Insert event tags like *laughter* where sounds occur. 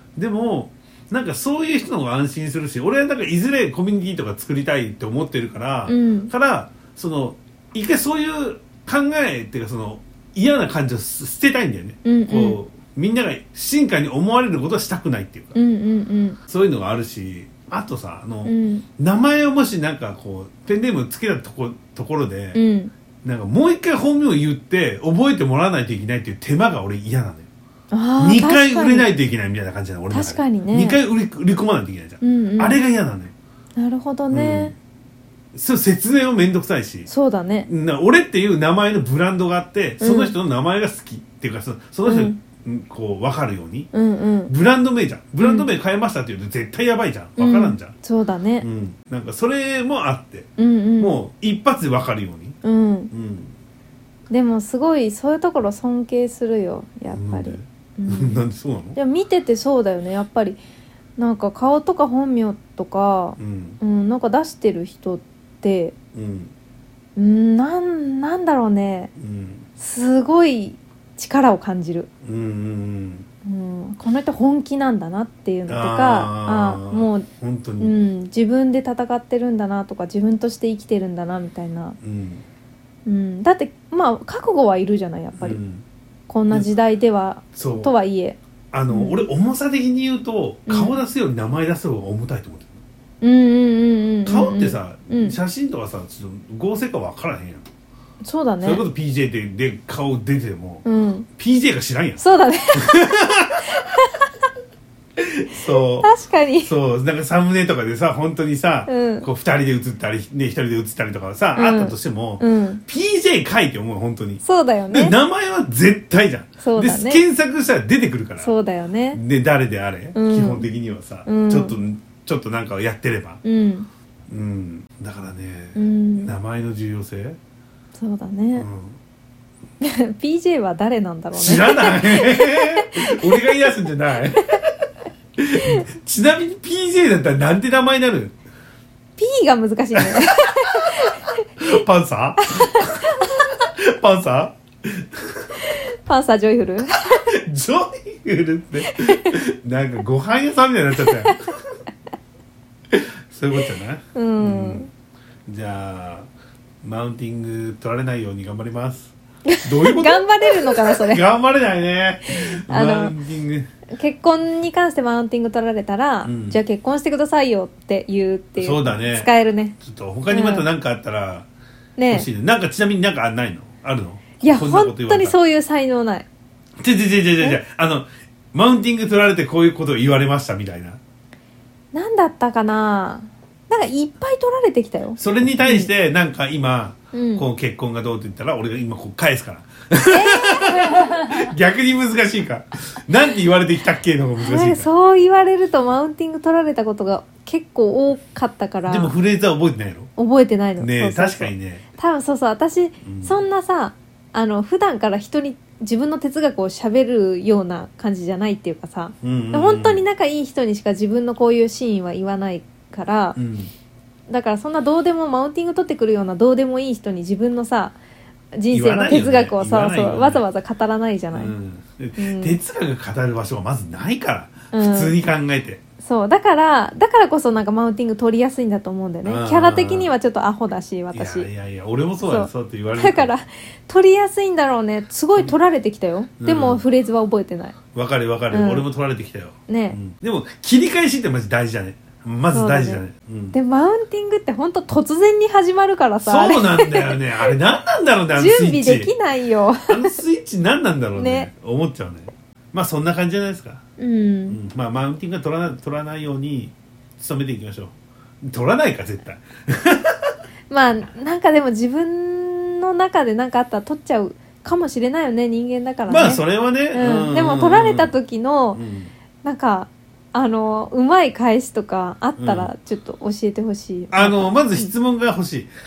うでもなんかそういう人の方が安心するし俺はなんかいずれコミュニティとか作りたいって思ってるから、うんからその一回そういう考えっていうかその嫌な感じをす捨てたいんだよね、うんうんこうみんなが進化に思われることはしたくないっていうか、うんうんそういうのがあるしあとさあうの、んうん名前をもしなんかこうペンネームつけたとこところで、うんなんかもう一回本名を言って覚えてもらわないといけないっていう手間が俺嫌なのよあ2回売れないいといけないみたいな感じなの俺の中確でかにね2回売り売り込まないといけないじゃん、うんうんあれが嫌なのよ、なるほどね、うん、そう説明もめんどくさいしそうだねな俺っていう名前のブランドがあってその人の名前が好きっていうかそのその人に、うんこう分かるようにうんうんブランド名じゃんブランド名変えましたって言うと絶対やばいじゃん分からんじゃんう、そうだねうんなんかそれもあってうんうんもう一発で分かるように、う、うん、うん、でもすごいそういうところ尊敬するよやっぱり、うなんんで,、 *laughs* なんでそうなのいや見ててそうだよねやっぱりなんか顔とか本名とかう、んうん、なんか出してる人って、ううんん、なんなんだろうねうんすごい力を感じる、うんうんうん、この人本気なんだなっていうのとかああーもう、本当うに、ん、自分で戦ってるんだなとか自分として生きてるんだなみたいな、うんうん、だってまあ覚悟はいるじゃないやっぱり、うんこんな時代では、そうとはいえあの、うん俺重さ的に言うとうん顔出すより名前出す方が重たいと思ってるうんうんうんうんうんうん顔ってさ、うん写真とかさちょっと合成か分からへんやん、そうだそれねこそ PJ でで顔出ても、うん PJ が知らんやんそうだね *laughs* そ確かうにそうなんかサムネとかでさ本当にさ、うんこう二人で写ったり、ね、一人で写ったりとかさ、うんあったとしても、うん PJ かいって思う本当に、そうだよでね名前は絶対じゃんそうだねで検索したら出てくるからそうだよねで誰であれ、うん基本的にはさ、うんちょっとちょっとなんかをやってればうんうんだからね、うん名前の重要性、そうだうね *laughs* ん PJ は誰なんだろう知ね *laughs* らない俺が言い出すんじゃないちなみに PJ だったらなんて名前になる P が難 *laughs* しいねパンサ *laughs* ーパンサパンサージョイフルージョイフルってなんかご飯屋さんみたいになっちゃったよそういうことじゃないうんじゃあマウンティング取られないように頑張り *laughs* ます。どういうこと？頑張れるのかなそれ頑張れないね。 *laughs* あのマウンティング。結婚に関してマウンティング取られたら、うんじゃあ結婚してくださいよって言うっていうそうだね使えるねちょっと他にまた何かあったら欲ねしいね。なんかちなみになんかないの？あるの？いやこんなこ本と言当われにたら。そういう才能ないちょちょちょちょちょちょあのマウンティング取られてこういうことを言われましたみたいな。何だったかななんかいっぱい取られてきたよそれに対してなんか今、うんこう結婚がどうって言ったら俺が今こう返すから。 *laughs* 逆に難しいか。なんて言われてきたっけの方がな難んかしいか。そう言われるとマウンティング取られたことが結構多かったからでもフレーズは覚えてないの？覚えてないのねそうえそう確かにね。多分そうそう私、んそんなさあの普段から人に自分の哲学を喋るような感じじゃないっていうかさ、うんうんうん本当に仲いい人にしか自分のこういうシーンは言わないから、うんだからそんなどうでもマウンティング取ってくるようなどうでもいい人に自分のさ人生言のわないよね哲学を言さ、わないそよねうわざわざ語らないじゃない、うんん哲学語る場所がまずないから、うん普通に考えてそうだからだからこそなんかマウンティング取りやすいんだと思うんだよねうんキャラ的にはちょっとアホだし私いやいやいや俺もそうだよそそうって言われるだから取りやすいんだろうねすごい取られてきたよ、うんでもフレーズは覚えてないわかるわかる、うん俺も取られてきたよ、うね、んでも切り返しってマジ大事だねまず大事だねうんでマウンティングって本当突然に始まるからさあれそうなんだよねあれ何なんだろうねあのス準イッチ備できないよあのスイッチ何なんだろうねね思っちゃうねまあそんな感じじゃないですか、うんう、んまあマウンティングは取らな取らないように努めていきましょう取らないか絶対まあなんかでも自分の中で何かあったら取っちゃうかもしれないよね人間だからね、まあそれはね、うん、でも取られたと時のなんかあのうまい返しとかあったらちょっと教えてほしい、あのまず質問が欲しい、